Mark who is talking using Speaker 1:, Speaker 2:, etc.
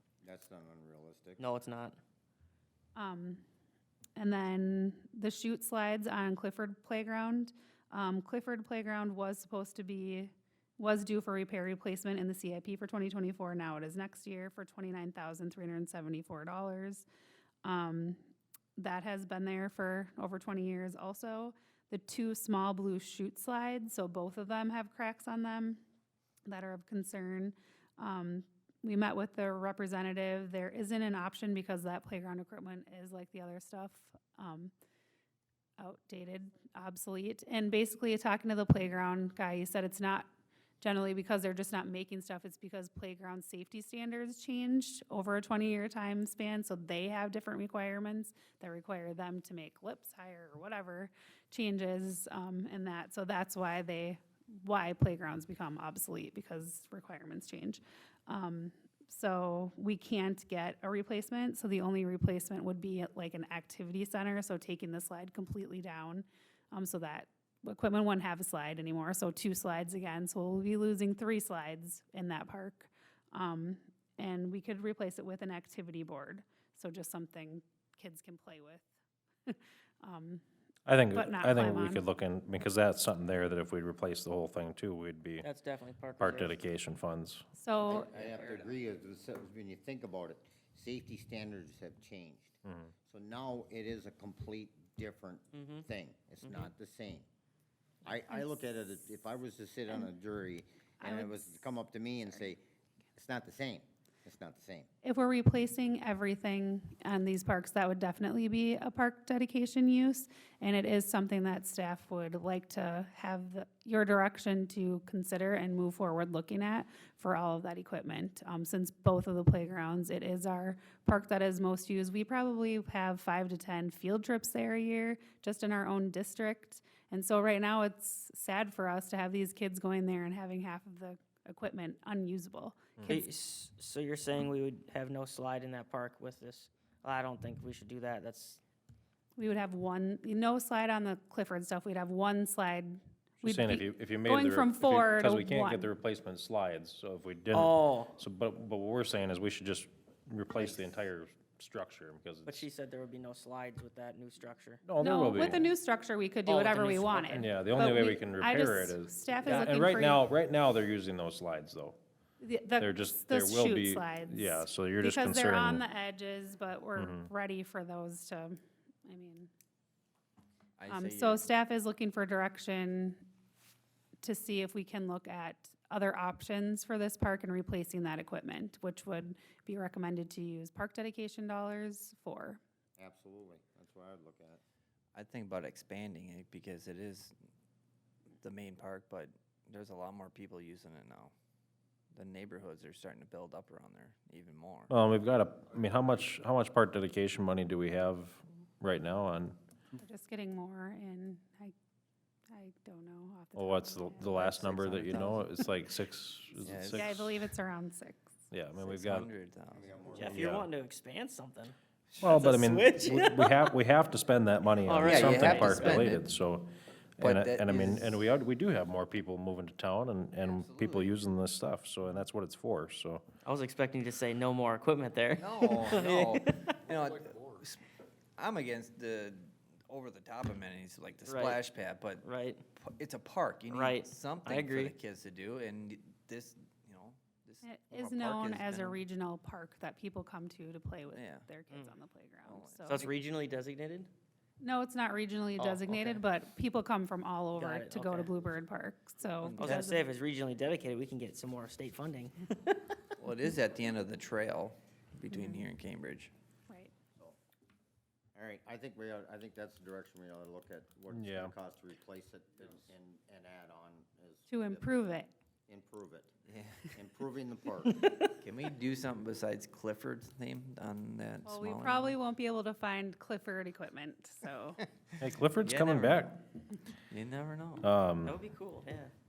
Speaker 1: That's not unrealistic.
Speaker 2: No, it's not.
Speaker 3: Um, and then the chute slides on Clifford Playground. Um, Clifford Playground was supposed to be, was due for repair replacement in the CIP for twenty twenty-four. Now it is next year for twenty-nine thousand three hundred and seventy-four dollars. Um, that has been there for over twenty years also. The two small blue chute slides, so both of them have cracks on them that are of concern. Um, we met with the representative. There isn't an option because that playground equipment is like the other stuff, um, outdated, obsolete. And basically, talking to the playground guy, he said it's not generally because they're just not making stuff. It's because playground safety standards changed over a twenty-year time span, so they have different requirements that require them to make lips higher or whatever changes, um, and that. So that's why they, why playgrounds become obsolete because requirements change. Um, so we can't get a replacement, so the only replacement would be at like an activity center, so taking the slide completely down. Um, so that equipment wouldn't have a slide anymore, so two slides again, so we'll be losing three slides in that park. Um, and we could replace it with an activity board, so just something kids can play with. Um,
Speaker 4: I think,
Speaker 3: but not
Speaker 4: I think
Speaker 3: climb
Speaker 4: we
Speaker 3: on.
Speaker 4: could look in, because that's something there that if we replace the whole thing too, we'd be
Speaker 2: That's definitely park.
Speaker 4: part
Speaker 2: reserve.
Speaker 4: dedication funds.
Speaker 3: so,
Speaker 1: I have to agree with the se- when you think about it, safety standards have changed. So now it is a complete different thing. It's not the same. I, I look at it, as if I was to sit on a jury and it was to come up to me and say, it's not the same, it's not the same.
Speaker 3: If we're replacing everything on these parks, that would definitely be a park dedication use. And it is something that staff would like to have the- your direction to consider and move forward looking at for all of that equipment. Um, since both of the playgrounds, it is our park that is most used. We probably have five to ten field trips there a year, just in our own district. And so right now, it's sad for us to have these kids going there and having half of the equipment unusable.
Speaker 2: So y- s- So you're saying we would have no slide in that park with this? Well, I don't think we should do that. That's,
Speaker 3: We would have one, no slide on the Clifford stuff, we'd have one slide. We'd
Speaker 4: She's saying if
Speaker 3: be-
Speaker 4: you, if you made the.
Speaker 3: going
Speaker 4: re-
Speaker 3: from
Speaker 4: if you-
Speaker 3: four to
Speaker 4: Cause we can't get the
Speaker 3: one.
Speaker 4: replacement slides, so if we didn't.
Speaker 2: oh,
Speaker 4: So, but, but what we're saying is we should just replace the entire structure because
Speaker 2: but
Speaker 4: it's,
Speaker 2: she said there would be no slides with that new structure.
Speaker 4: no, there
Speaker 3: No,
Speaker 4: will be.
Speaker 3: with the new structure, we could do
Speaker 2: Oh, with the
Speaker 3: whatever
Speaker 2: new
Speaker 3: we
Speaker 2: s-
Speaker 3: wanted.
Speaker 2: okay.
Speaker 4: Yeah, the
Speaker 3: but
Speaker 4: only way we can
Speaker 3: I
Speaker 4: repair it
Speaker 3: just-
Speaker 4: is.
Speaker 3: Staff is
Speaker 4: Yeah,
Speaker 3: looking
Speaker 4: And
Speaker 3: for.
Speaker 4: right
Speaker 3: you-
Speaker 4: now, right now, they're using those slides though.
Speaker 3: the-
Speaker 4: They're just, there
Speaker 3: the
Speaker 4: will
Speaker 3: chute
Speaker 4: be.
Speaker 3: slides.
Speaker 4: Yeah, so you're just
Speaker 3: Because they're on
Speaker 4: concerned. Mm-hmm.
Speaker 3: the edges, but we're ready for those to, I mean. Um, so staff is looking for direction to see if we can look at other options for this park and replacing that equipment, which would be recommended to use park dedication dollars for.
Speaker 1: Absolutely, that's what I'd look at.
Speaker 5: I think about expanding it because it is the main park, but there's a lot more people using it now. The neighborhoods are starting to build up around there even more.
Speaker 2: Oh,
Speaker 4: Um, we've got a, I mean, how much, how much part dedication money do we have right now on?
Speaker 3: They're just getting more and I, I don't know. off the
Speaker 4: Well,
Speaker 3: top
Speaker 4: what's
Speaker 3: of
Speaker 4: the,
Speaker 3: my head.
Speaker 4: the last number that you know?
Speaker 5: 600,000.
Speaker 4: It's like six, is
Speaker 5: Yeah,
Speaker 4: it
Speaker 5: it's-
Speaker 4: six?
Speaker 3: Yeah, I believe it's around six.
Speaker 4: Yeah, I mean, we've got,
Speaker 5: 600,000.
Speaker 2: Jeff, you're
Speaker 4: Yeah.
Speaker 2: wanting to expand something.
Speaker 4: well, but I
Speaker 2: a
Speaker 4: mean,
Speaker 2: switch.
Speaker 4: we we have, we have to spend that money
Speaker 2: All
Speaker 4: on
Speaker 2: right. Yeah, you
Speaker 5: have
Speaker 4: something
Speaker 5: to
Speaker 4: park
Speaker 5: spend it.
Speaker 4: related, so.
Speaker 5: But
Speaker 4: And, I-
Speaker 5: that
Speaker 4: and I mean, and
Speaker 5: is-
Speaker 4: we are, we do have more people moving to town and, and people using this stuff, so, and that's what it's for, so.
Speaker 2: I was expecting you to say no more equipment there.
Speaker 5: No, no. You know, s- I'm against the over-the-top amenities like the
Speaker 2: Right.
Speaker 5: splash pad, but
Speaker 2: Right?
Speaker 5: p- it's a park. You
Speaker 2: Right.
Speaker 5: need
Speaker 2: I
Speaker 5: something for
Speaker 2: agree.
Speaker 5: the kids to do and y- this, you know, this.
Speaker 3: It
Speaker 5: little
Speaker 3: is
Speaker 5: park
Speaker 3: known as
Speaker 5: has
Speaker 3: a
Speaker 5: been-
Speaker 3: regional park that people come to to play with
Speaker 5: Yeah. Mm. Oh,
Speaker 3: their kids on the playground,
Speaker 2: So
Speaker 3: so.
Speaker 2: it's regionally designated?
Speaker 3: No, it's not regionally designated, but people come from all over
Speaker 2: Oh, it,
Speaker 3: to go to
Speaker 2: okay.
Speaker 3: Bluebird Park, so.
Speaker 2: I was gonna say, if it's regionally dedicated, we can get some more state funding.
Speaker 5: Well, it is at the end of the trail between
Speaker 2: Mm-hmm.
Speaker 5: here and Cambridge.
Speaker 3: Right.
Speaker 1: All right, I think we ought, I think that's the direction we ought to look at, what it's
Speaker 4: Yeah.
Speaker 1: gonna cost to replace it and, and, and add on is
Speaker 3: To improve it.
Speaker 1: improve it.
Speaker 5: Yeah.
Speaker 1: Improving the park.
Speaker 5: Can we do something besides Clifford's name on that
Speaker 3: Well, we
Speaker 5: smaller?
Speaker 3: probably won't be able to find Clifford equipment, so.
Speaker 4: Hey, Clifford's
Speaker 5: Yeah,
Speaker 4: coming
Speaker 5: never know.
Speaker 4: back.
Speaker 5: You never know.
Speaker 2: That would be cool, yeah.